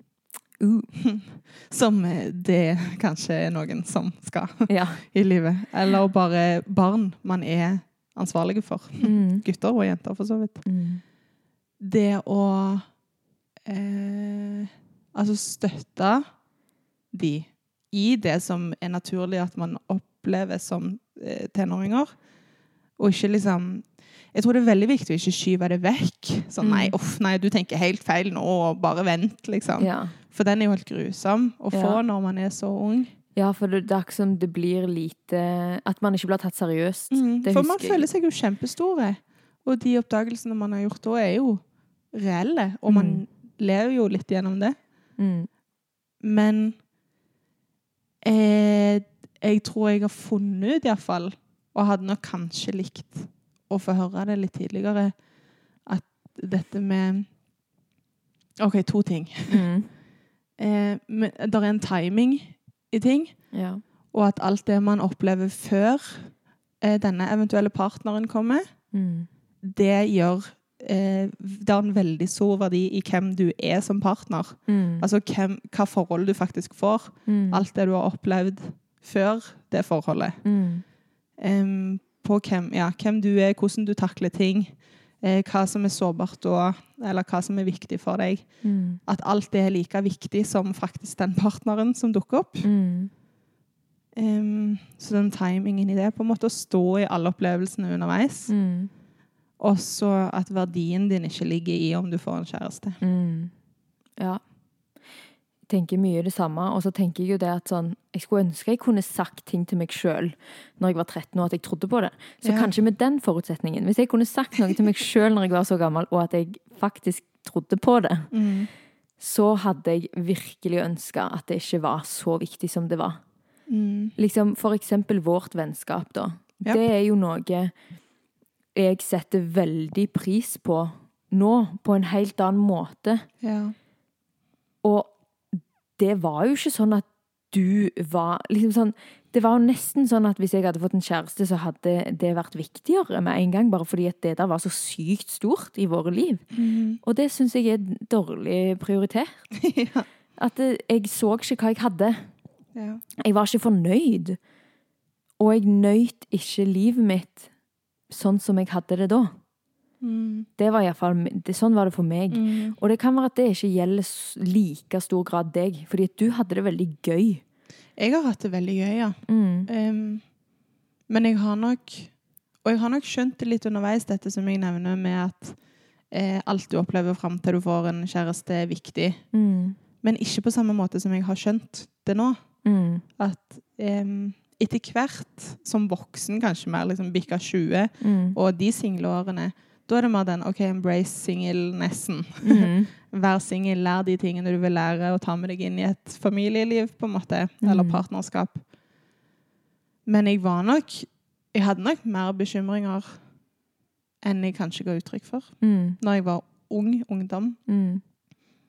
Uh. Som det kanskje er noen som skal Ja. i livet. Eller bare barn man er ansvarlige for. Mm. Gutter og jenter, for så vidt. Mm. Det å eh, Altså støtte de i det som er naturlig at man opplever som eh, tenåringer. Og ikke liksom Jeg tror det er veldig viktig å ikke skyve det vekk. Sånn Mm. nei, uff, nei, du tenker helt feil nå, og bare vent, liksom. ja. For den er jo helt grusom å få Ja. når man er så ung. Ja, for det, det er ikke som det blir lite At man ikke blir tatt seriøst. Mm, Mm, det For man husker jeg. føler seg jo kjempestore. Og de oppdagelsene man har gjort da, er jo reelle. Og man lever jo litt gjennom det. Mm. Men eh, jeg tror jeg har funnet ut iallfall, og hadde nok kanskje likt å få høre det litt tidligere, at dette med OK, to ting. Mm. Eh, men der er en timing i ting. Ja. og at alt det man opplever før eh, denne eventuelle partneren kommer, Mm. det gjør eh, Det har en veldig stor verdi i hvem du er som partner. Mm. Altså hvem, hva forhold du faktisk får. Mm. Alt det du har opplevd før det forholdet. Mm. Em, på hvem, ja, hvem du er, hvordan du takler ting, eh, hva som er sårbart da, eller hva som er viktig for deg. Mm. At alt det er like viktig som faktisk den partneren som dukker opp. Mm. Ehm, så den timingen i det, på en måte å stå i alle opplevelsene underveis. Mm. Og så at verdien din ikke ligger i om du får en kjæreste. Mm. Ja. Jeg tenker mye det samme, og så tenker jeg jo det at sånn Jeg skulle ønske jeg kunne sagt ting til meg sjøl når jeg var 13 og at jeg trodde på det. Så Ja. kanskje med den forutsetningen. Hvis jeg kunne sagt noe til meg sjøl når jeg var så gammel, og at jeg faktisk trodde på det, Mm. så hadde jeg virkelig ønska at det ikke var så viktig som det var. Liksom, for eksempel vårt vennskap, da. Mm. Ja. Det er jo noe jeg setter veldig pris på nå, på en helt annen måte. Ja. Og det var jo ikke sånn at du var liksom sånn, Det var jo nesten sånn at hvis jeg hadde fått en kjæreste, så hadde det vært viktigere med en gang, bare fordi at det der var så sykt stort i våre liv. Mm. Og det syns jeg er dårlig prioritert. ja. At eh, jeg så ikke hva jeg hadde. Jeg var ikke fornøyd. Og jeg nøyt ikke livet mitt sånn som jeg hadde det da. Mm. Det var i hvert fall, det, sånn var det for meg. Og det kan være at det ikke gjelder s- like stor grad deg, fordi at du hadde det veldig gøy. Jeg har hatt det veldig gøy, ja. Mm. Ehm, men jeg har nok Og jeg har nok skjønt det litt underveis, dette som jeg nevner med at eh, alt du opplever fram til du får en kjæreste, er viktig. Mm. Men ikke på samme måte som jeg har skjønt det nå. Mm. at em, etter hvert som voksen, kanskje mer liksom bikka 20, Mm. og de singleårene, da er det mer den OK, embrace singlenessen. Mm. Vær singel, lær de tingene du vil lære, og ta med deg inn i et familieliv, på en måte. Eller Mm. partnerskap. Men jeg var nok Jeg hadde nok mer bekymringer enn jeg kanskje ga uttrykk for Mm. når jeg var ung ungdom. Mm.